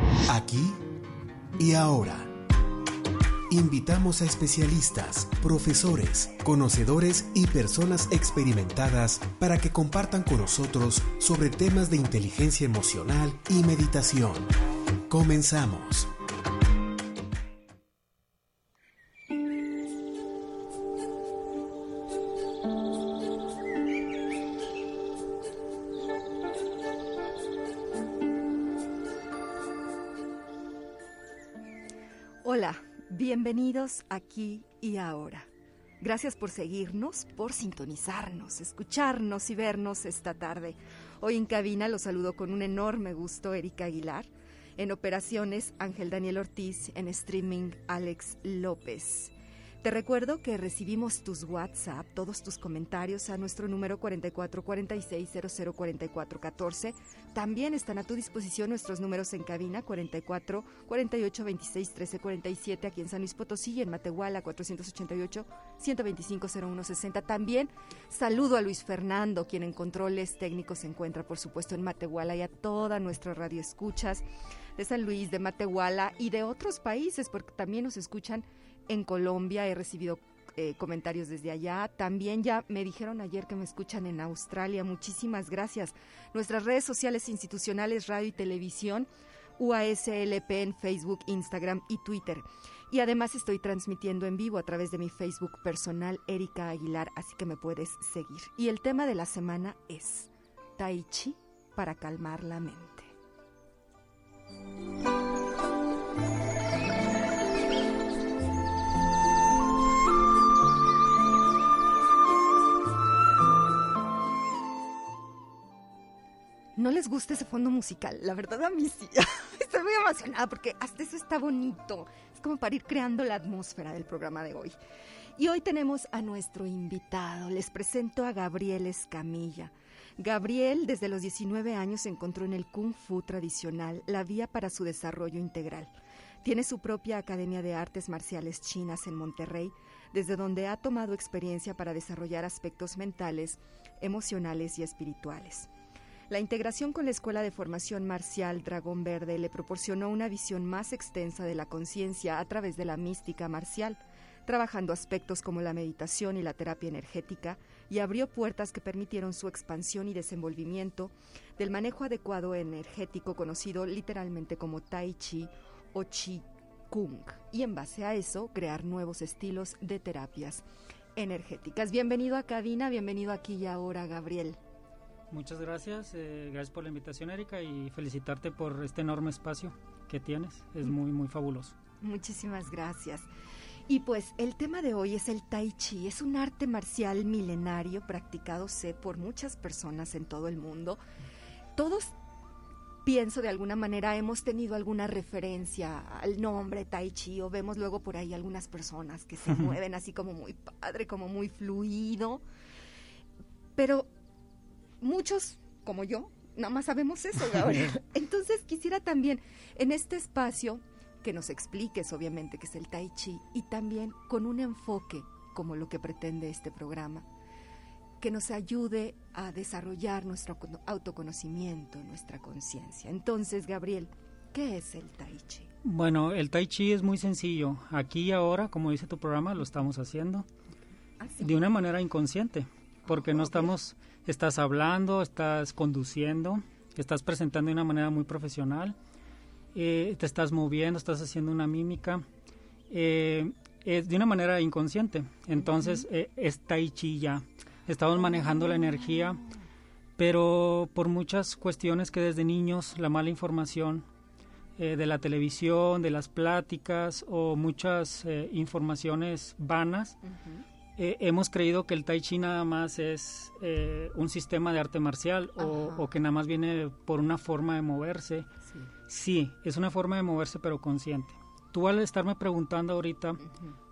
Aquí y ahora. Invitamos a especialistas, profesores, conocedores y personas experimentadas para que compartan con nosotros sobre temas de inteligencia emocional y meditación. Comenzamos. Aquí y ahora. Gracias por seguirnos, por sintonizarnos, escucharnos y vernos esta tarde. Hoy en cabina los saludo con un enorme gusto Erika Aguilar. En operaciones Ángel Daniel Ortiz, en streaming Alex López. Te recuerdo que recibimos tus WhatsApp, todos tus comentarios a nuestro número 4446004414. También están a tu disposición nuestros números en cabina 44 48 26 13 47 aquí en San Luis Potosí y en Matehuala 488 125 0160. También saludo a Luis Fernando, quien en controles técnicos se encuentra, por supuesto, en Matehuala y a toda nuestra radio escuchas de San Luis, de Matehuala y de otros países, porque también nos escuchan en Colombia, he recibido eh, comentarios desde allá. También ya me dijeron ayer que me escuchan en Australia. Muchísimas gracias. Nuestras redes sociales institucionales, radio y televisión, UASLP en Facebook, Instagram y Twitter. Y además estoy transmitiendo en vivo a través de mi Facebook personal, Erika Aguilar, así que me puedes seguir. Y el tema de la semana es Tai Chi para calmar la mente. No les gusta ese fondo musical. La verdad a mí sí. Estoy muy emocionada porque hasta eso está bonito. Es como para ir creando la atmósfera del programa de hoy. Y hoy tenemos a nuestro invitado. Les presento a Gabriel Escamilla. Gabriel desde los 19 años encontró en el kung fu tradicional la vía para su desarrollo integral. Tiene su propia Academia de Artes Marciales Chinas en Monterrey, desde donde ha tomado experiencia para desarrollar aspectos mentales, emocionales y espirituales. La integración con la Escuela de Formación Marcial Dragón Verde le proporcionó una visión más extensa de la conciencia a través de la mística marcial, trabajando aspectos como la meditación y la terapia energética, y abrió puertas que permitieron su expansión y desenvolvimiento del manejo adecuado energético conocido literalmente como Tai Chi o Chi Kung, y en base a eso crear nuevos estilos de terapias energéticas. Bienvenido a Cabina, bienvenido aquí y ahora, Gabriel. Muchas gracias, eh, gracias por la invitación Erika y felicitarte por este enorme espacio que tienes, es muy, muy fabuloso. Muchísimas gracias. Y pues el tema de hoy es el tai chi, es un arte marcial milenario practicado sé por muchas personas en todo el mundo. Todos pienso de alguna manera hemos tenido alguna referencia al nombre Tai Chi o vemos luego por ahí algunas personas que se mueven así como muy padre, como muy fluido. Pero muchos, como yo, nada más sabemos eso, Gabriel. Entonces quisiera también en este espacio que nos expliques, obviamente, qué es el Tai Chi y también con un enfoque como lo que pretende este programa, que nos ayude a desarrollar nuestro autoconocimiento, nuestra conciencia. Entonces, Gabriel, ¿qué es el Tai Chi? Bueno, el Tai Chi es muy sencillo. Aquí y ahora, como dice tu programa, lo estamos haciendo ¿Ah, de una manera inconsciente, porque no estamos estás hablando, estás conduciendo, estás presentando de una manera muy profesional, eh, te estás moviendo, estás haciendo una mímica, eh, es de una manera inconsciente. Entonces, eh, es tai chi ya. Estamos manejando la energía, pero por muchas cuestiones que desde niños, la mala información de la televisión, de las pláticas o muchas informaciones vanas, eh, hemos creído que el tai chi nada más es eh, un sistema de arte marcial o, que nada más viene por una forma de moverse. Sí. es una forma de moverse pero consciente. Tú al estarme preguntando ahorita